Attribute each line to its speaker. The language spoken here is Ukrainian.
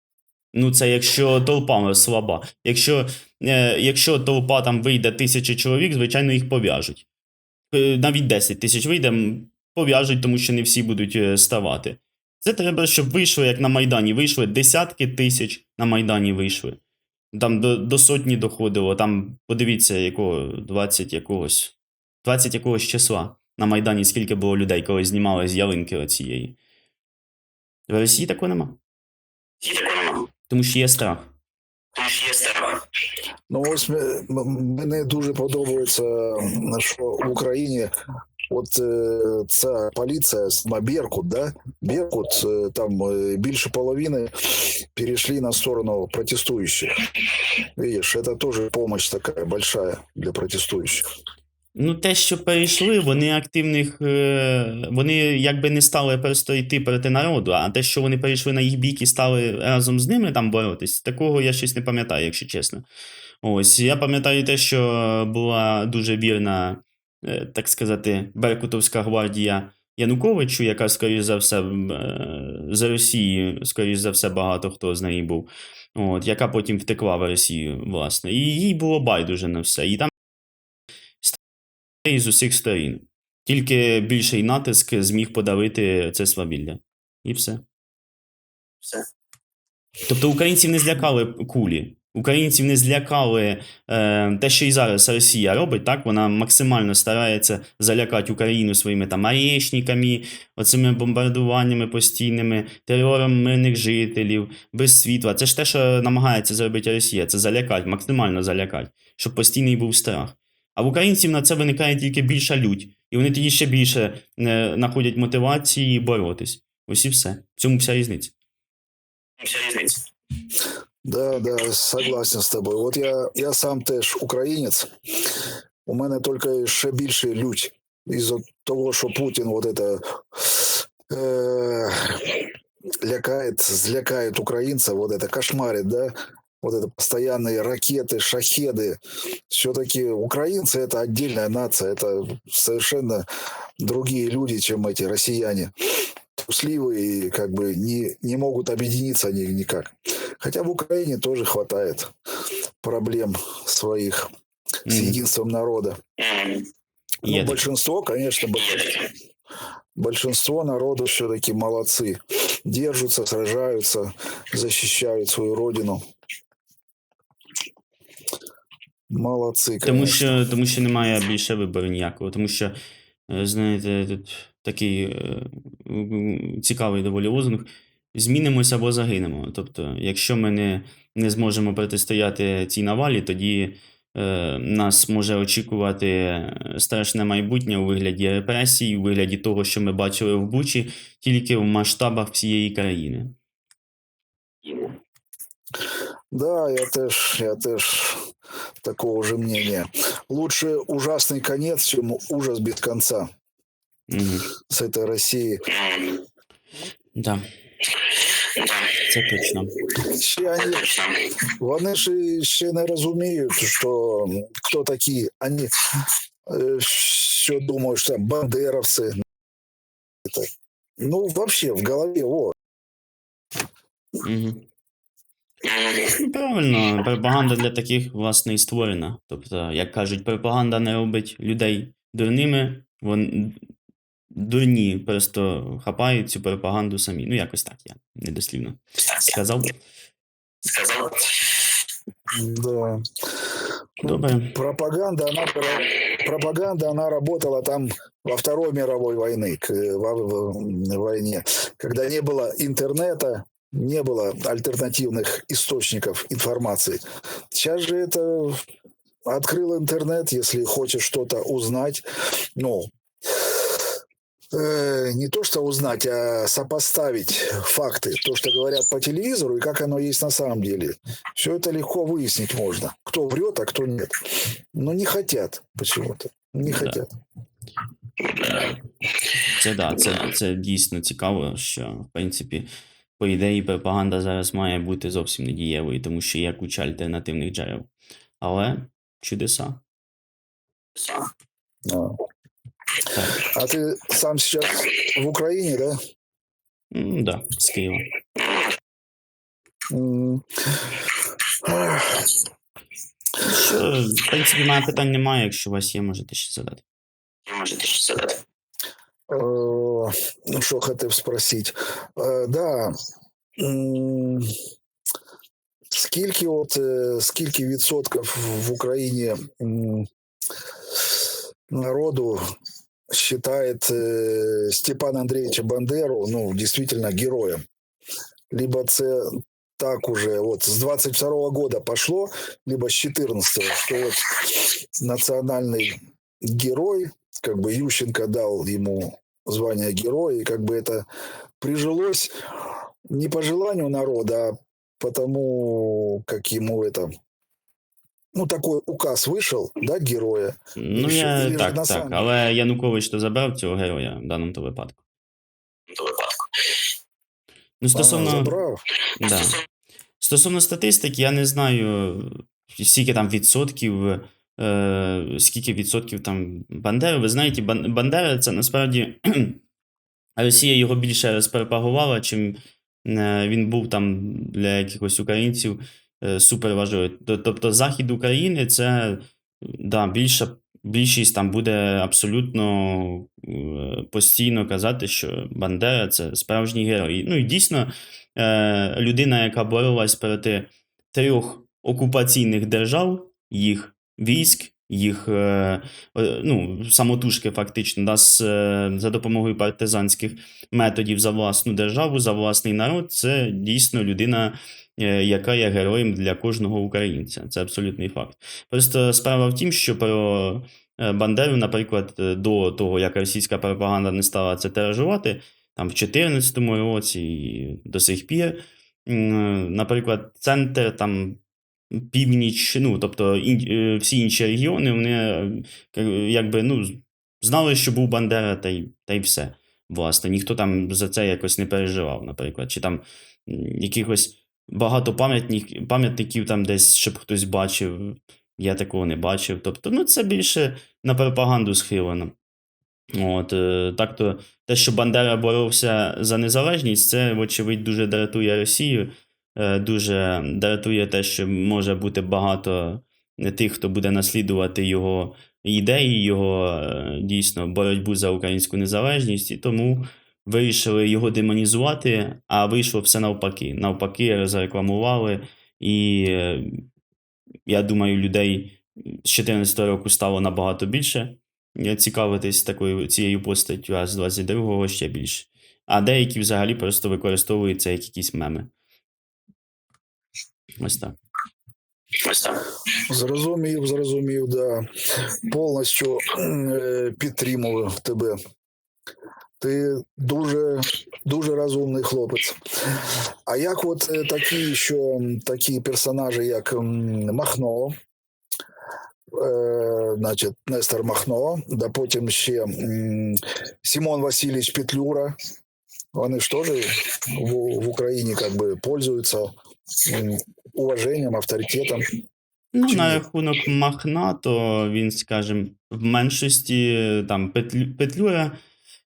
Speaker 1: Ну, це якщо толпа слаба. Якщо, е, якщо толпа там вийде тисячі чоловік, звичайно, їх пов'яжуть. Е, навіть 10 тисяч вийде, пов'яжуть, тому що не всі будуть е, ставати. Це треба, щоб вийшло, як на Майдані. Вийшли десятки тисяч на Майдані вийшли. Там до, до сотні доходило. Там, подивіться, якого 20 якогось. 20 якогось числа на Майдані, скільки було людей, коли знімали з ялинки оцієї. В Росії такого нема.
Speaker 2: Ті такого нема.
Speaker 1: Тому що є страх.
Speaker 2: Тому що є страх.
Speaker 3: Ну ось мені дуже подобається, що в Україні от ця поліція сама Беркут, да? Беркут, е, там е, більше половини перейшли на сторону протестующих. Видишь, это тоже помощь такая большая для протестующих.
Speaker 1: Ну, те, що перейшли, вони активних, е, вони якби не стали просто йти проти народу, а те, що вони перейшли на їх бік і стали разом з ними там боротись, такого я щось не пам'ятаю, якщо чесно. Ось, я пам'ятаю те, що була дуже вірна, так сказати, Беркутовська гвардія Януковичу, яка, скоріш за все, е, з Росії, скоріш за все, багато хто з неї був. От, яка потім втекла в Росію, власне. І їй було байдуже на все. І там з усіх сторін. Тільки більший натиск зміг подавити це свавілля. І все.
Speaker 2: Все.
Speaker 1: Тобто українців не злякали кулі. Українців не злякали е, те, що і зараз Росія робить, так? Вона максимально старається залякати Україну своїми там арешниками, оцими бомбардуваннями постійними, терором мирних жителів, без світла. Це ж те, що намагається зробити Росія. Це залякати, максимально залякати, щоб постійний був страх. А в українців на це виникає тільки більша лють, і вони тоді ще більше е, знаходять мотивації боротись. Ось і все. В цьому вся різниця.
Speaker 2: Вся різниця.
Speaker 3: Да, да, согласен з тобою. От я я сам теж українець, у мене тільки ще більше лють із того, що Путін вот это, э, е, лякає, злякає українця, вот это кошмарит, да? вот это постоянные ракеты, шахеды. Все-таки украинцы это отдельная нация, это совершенно другие люди, чем эти россияне трусливы и как бы не, не могут объединиться они никак. Хотя в Украине тоже хватает проблем своих с единством народа.
Speaker 1: Но Нет.
Speaker 3: большинство, конечно, большинство, народа все-таки молодцы. Держатся, сражаются, защищают свою родину. Молодці,
Speaker 1: тому що тому що немає більше вибору ніякого, тому що знаєте, тут такий е, цікавий доволі лозунг. Змінимося або загинемо. Тобто, якщо ми не, не зможемо протистояти цій навалі, тоді е, нас може очікувати страшне майбутнє у вигляді репресій, у вигляді того, що ми бачили в Бучі, тільки в масштабах всієї країни.
Speaker 3: Да, я теж, я теж такого же мнения. Лучше ужасный конец, чем ужас без конца. С этой России.
Speaker 1: Да.
Speaker 2: Да.
Speaker 1: це точно.
Speaker 3: Ще вони, вони ж ще не розуміють, що хто такі. Вони е, що думають, що там бандеровці. Ну, вообще, в голові, о,
Speaker 1: Угу. Ну, правильно, пропаганда для таких, власне, і створена. Тобто, як кажуть, пропаганда не робить людей дурними, вон, дурні просто хапають цю пропаганду самі. Ну, якось так, я недослівно сказав.
Speaker 2: Сказав.
Speaker 3: Да.
Speaker 1: Ну, Доброе.
Speaker 3: Пропаганда, она, пропаганда, она работала там во Второй мировой войне, к, во, в, войне, когда не было интернета, не было альтернативных источников информации. Сейчас же это открыл интернет, если хочешь что-то узнать, ну, Э, не то что узнать, а сопоставить факты, то, что говорят по телевизору, и как оно есть на самом деле. Все это легко выяснить можно, кто врет, а кто нет. Но не хотят почему-то. Не
Speaker 1: да.
Speaker 3: хотят.
Speaker 1: Це да, це, це дійсно цікаво, що в принципі. По ідеї, пропаганда зараз має бути зовсім не дієвою, тому що є куча альтернативних джерел. Але чудеса.
Speaker 3: А ты сам сейчас в Украине, да?
Speaker 1: М, Да, с Києва. Що, в принципі, в мене питань немає, якщо у вас є, можете ще задати.
Speaker 2: Можете ще задати.
Speaker 3: Е, ну, що хотів спросить. Е, да. Скільки от е, скільки відсотків в Україні народу считает э, Степана Андреевича Бандеру, ну, действительно героем? Либо це так уже вот с 22 года пошло, либо с 14 что вот национальный герой, как бы Ющенко дал ему звание героя, и как бы это прижилось не по желанию народа, а потому, как ему это... Ну, такой указ вышел, да, героя.
Speaker 1: Ну,
Speaker 3: що,
Speaker 1: я так,
Speaker 3: на
Speaker 1: так.
Speaker 3: самом-
Speaker 1: Але Янукович то забрав цього героя в даному то випадку. Ну, стосовно.
Speaker 3: Забрав.
Speaker 1: Да. Стосовно статистики, я не знаю, скільки там відсотків, е, скільки відсотків там Бандери. Ви знаєте, Бандера це насправді Росія його більше розпропагувала, чим е, він був там для якихось українців супер важливий. Тобто захід України це да, більша, більшість там буде абсолютно е, постійно казати, що Бандера це справжній герой. Ну і дійсно е, людина, яка боролась проти трьох окупаційних держав, їх військ, їх е, е, ну, самотужки, фактично, да, з, е, за допомогою партизанських методів за власну державу, за власний народ, це дійсно людина, е, яка є героєм для кожного українця. Це абсолютний факт. Просто справа в тім, що про е, Бандеру, наприклад, е, до того, як російська пропаганда не стала це тиражувати, там в 2014 році і до сих пір, наприклад, центр там. Північ, ну тобто ін, е, всі інші регіони, вони е, якби ну, знали, що був Бандера, та й, та й все. Власне, ніхто там за це якось не переживав, наприклад, чи там якихось багато пам'ятник, пам'ятників там десь, щоб хтось бачив. Я такого не бачив. Тобто, ну, це більше на пропаганду схилено. От, е, так-то те, що Бандера боровся за незалежність, це, вочевидь, дуже дратує Росію. Е, Дуже дратує те, що може бути багато тих, хто буде наслідувати його ідеї, його е, дійсно боротьбу за українську незалежність, і тому вирішили його демонізувати, а вийшло все навпаки. Навпаки, зарекламували, і е, я думаю, людей з 2014 року стало набагато більше е, цікавитись такою цією постаттю, а з 22-го ще більше. А деякі взагалі просто використовують це як якісь меми. Ось так.
Speaker 2: Ось так.
Speaker 3: Зрозумів, зрозумів, да. Повністю е, підтримую тебе. Ти дуже, дуже розумний хлопець. А як от е, такі, що такі персонажі, як Махно, е, значить, Нестор Махно, да потім ще Сімон Васильович Петлюра, Вони ж теж в, в Україні как бы пользуються м, уважением, авторитетом.
Speaker 1: Ну,
Speaker 3: Чи
Speaker 1: на рахунок Махна, то він, скажімо, в меншості там Петлю, Петлюра.